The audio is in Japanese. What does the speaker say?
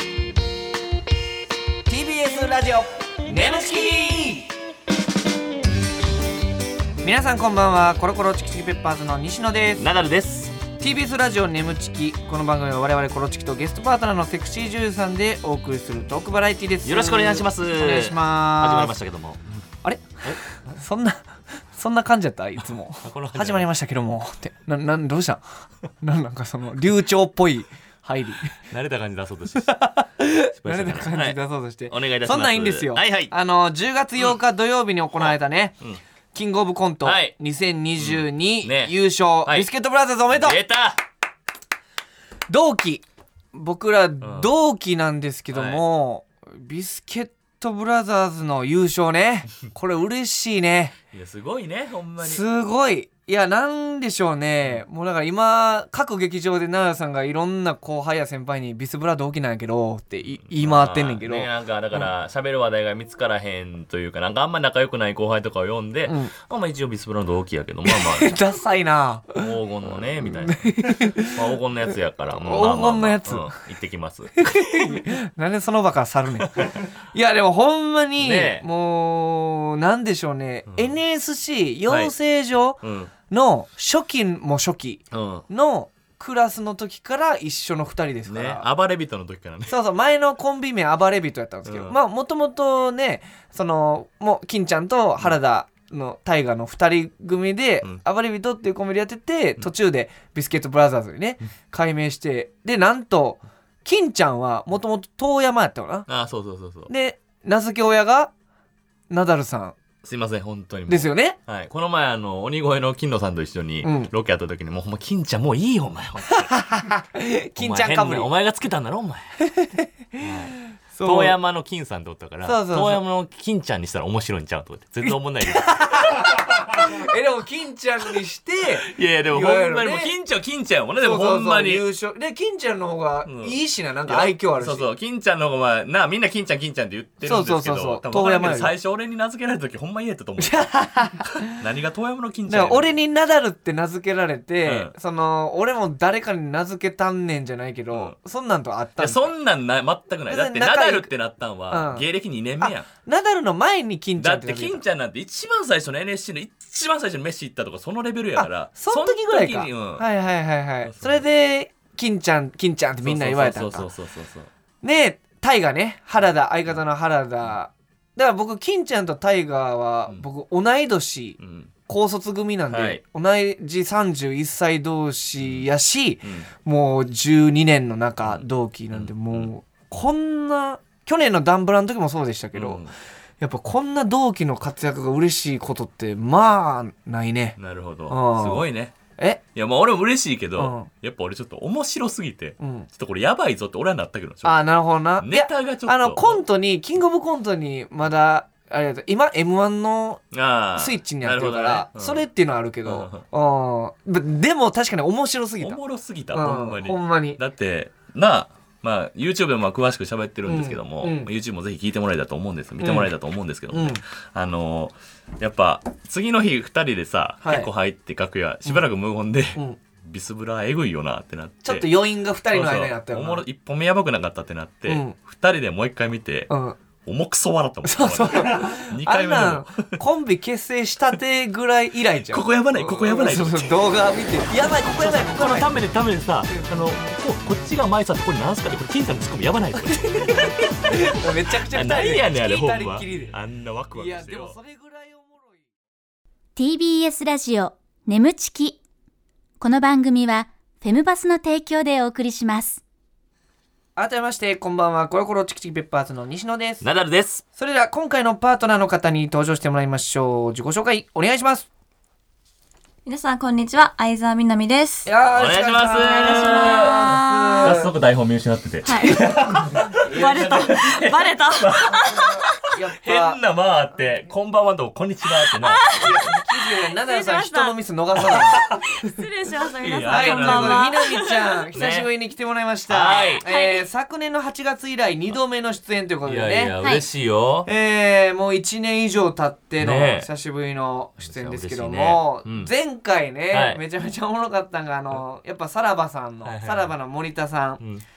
TBS ラジオネムチキ皆さんこんばんはコロコロチキチキペッパーズの西野ですナダルです TBS ラジオネムチキこの番組は我々コロチキとゲストパートナーのセクシー女優さんでお送りするトークバラエティですよろしくお願いしますお願いします始まりましたけどもあれそんなそんな感じやったいつもこの感じ始まりましたけどもってななんどうした んなんなんかその流暢っぽい入り慣れた感じ出そうとして失敗 慣しれたたから感じだはいそうとして、お願いいたしますそんなんいいんですよ、はいはいあの10月8日土曜日に行われたね、んキングオブコントはい2022、うんね優勝、はいビスケットブラザーズおめでとう出た同期僕ら同期なんですけども、ビスケットブラザーズの優勝 ねこれ嬉しいねいやすごいねほんまにすごいいやなんでしょうねもうだから今各劇場で奈良さんがいろんな後輩や先輩に「ビスブラ同期なんやけど」ってい言い回ってんねんけど、まあねなんかだから喋る話題が見つからへんというかなんかあんま仲良くない後輩とかを呼んで、んまあまあ一応ビスブラの同期やけどまあまあダサいな黄金のねみたいな、まあ、黄金のやつやからもうまあまあまあ黄金のやつうん行ってきます なんでその場から去る ねんいやでもほんまに、ねえもうなんでしょうね、NSC 養成所うんうんの初期も初期のクラスの時から一緒の2人ですから、ね暴れ人の時からねそうそう前のコンビ名暴れ人やったんですけど、うんまあもともとねそのもう金ちゃんと原田の大河の2人組でうん暴れ人っていうコンビでやってて途中でビスケットブラザーズにね改名してでなんと金ちゃんはもともと遠山やったかなあそうそうそうそうで名付け親がナダルさすいません本当にもんうですよねはい、この前あの鬼越の金野さんと一緒にうんロケやった時に、もうほんま金ちゃんもういいよお前ほんま 金ちゃんかぶりお前変なお前がつけたんだろお前そう遠山の金さんとおったからそうそうそう遠山の金ちゃんにしたら面白いんちゃ うとかって全然思んないけどえでも金ちゃんにしていやいやでもいわほゆんるまねにもう金ちゃんは金ちゃんやもんね でもほんまにそうそうそう優勝で金ちゃんの方がいいしななんか愛嬌あるしそうそう金ちゃんの方がなみんな金ちゃん金ちゃんって言ってるんですけどそうそうそうそう多分遠分からん山けよどり最初俺に名付けられた時ほんま言えたと思う 何が遠山の金ちだゃかんら俺ににナダルって名付けられて、うんその俺も誰かに名付けたんねんじゃないけど、そんなんとあっいたんやだそんなんな全くないだっ別てに仲ナ良くダルってなったんは、うん芸歴2年目やんあナダルの前に金ちゃだんっってて名付けた金ちゃんなんて一番最初の NSC の一番最初に飯行ったとかそのレベルやからあその時ぐらいか、その時にうんはいはいはいはいそうそうそれで金ちゃん金ちゃんってみんな言われたんそかうそうそうそうそうねタイガね原田相方の原田だから僕金ちゃんとタイガはうん僕同い年、そううん高卒組なんで、はい同じ31歳同士やし、うんもう12年の中同期なんでうんもうこんな去年のダンブラの時もそうでしたけど、うやっぱこんな同期の活躍が嬉しいことってまあないねんなるほどあーすごいねえいやまあ俺も嬉しいけうんどやっぱ俺ちょっと面白すぎてちうょんっとこれやばいぞって俺はなったけどちょああなるほどなネタがちょっといやあのコントにキングオブコントにまだあれやった今 m 1のあースイッチになってるからなほどねうんそれっていうのはあるけど、うん、でも確かに面白すぎおたもろすぎたうんほんまにほんまにだってなあまあ YouTube でもまあ詳しく喋ってるんですけども、うんうん YouTube もぜひ聞いてもらえたと思うんです見てもらえたと思うんですけどもね、うんあのーやっぱ次の日2人でさ、はい結構入って楽屋しばらく無言で、うんビスブラえぐいよなってなってちょっと余韻が2人の間にあったよなそうそうおもろ一本目やばくなかったってなって、う二ん2人でもう一回見て、うん重くそ笑ったもんそうそう2あ回ん目でなんもコンビ結成したてぐらい以来じゃんここやばないここやばないそうそう動画見てやばいここやばいこここやのばいためでためでさあのここっちが前さこれなんすかってこれ金さんのツッコミやばな いとかめちゃくちゃ二人なでいやねんあれ聞ほいんたりっまきりであんなワクワいクやしてでよもそれぐらいおもろい TBS ラジオ眠ちきこの番組はフェムバスの提供でお送りします改めましてこんばんはコロコロチキチキペッパーズの西野ですナダルですそれでは今回のパートナーの方に登場してもらいましょう自己紹介お願いします皆さんこんにちは相沢みなみですいやーお願いしますお願いし早速台本見失っててはいバレたバレたやっぱ変な間あって、こんばんはと、こんにちはってな。 97さ失礼しまんした人のミス逃さない失礼しました、皆いさやん。はい、こといんうばんは。ことで、みなみちゃん、久しぶりに来てもらいました。はいえー昨年の8月以来2度目の出演ということいでね。やいや、はい嬉しいよ。えー、もう1年以上経ってのねえ久しぶりの出演ですけども、嬉しい前回ね、はいめちゃめちゃおもろかったんがあのやっぱさらばさんの、はいはいはいさらばの森田さんうん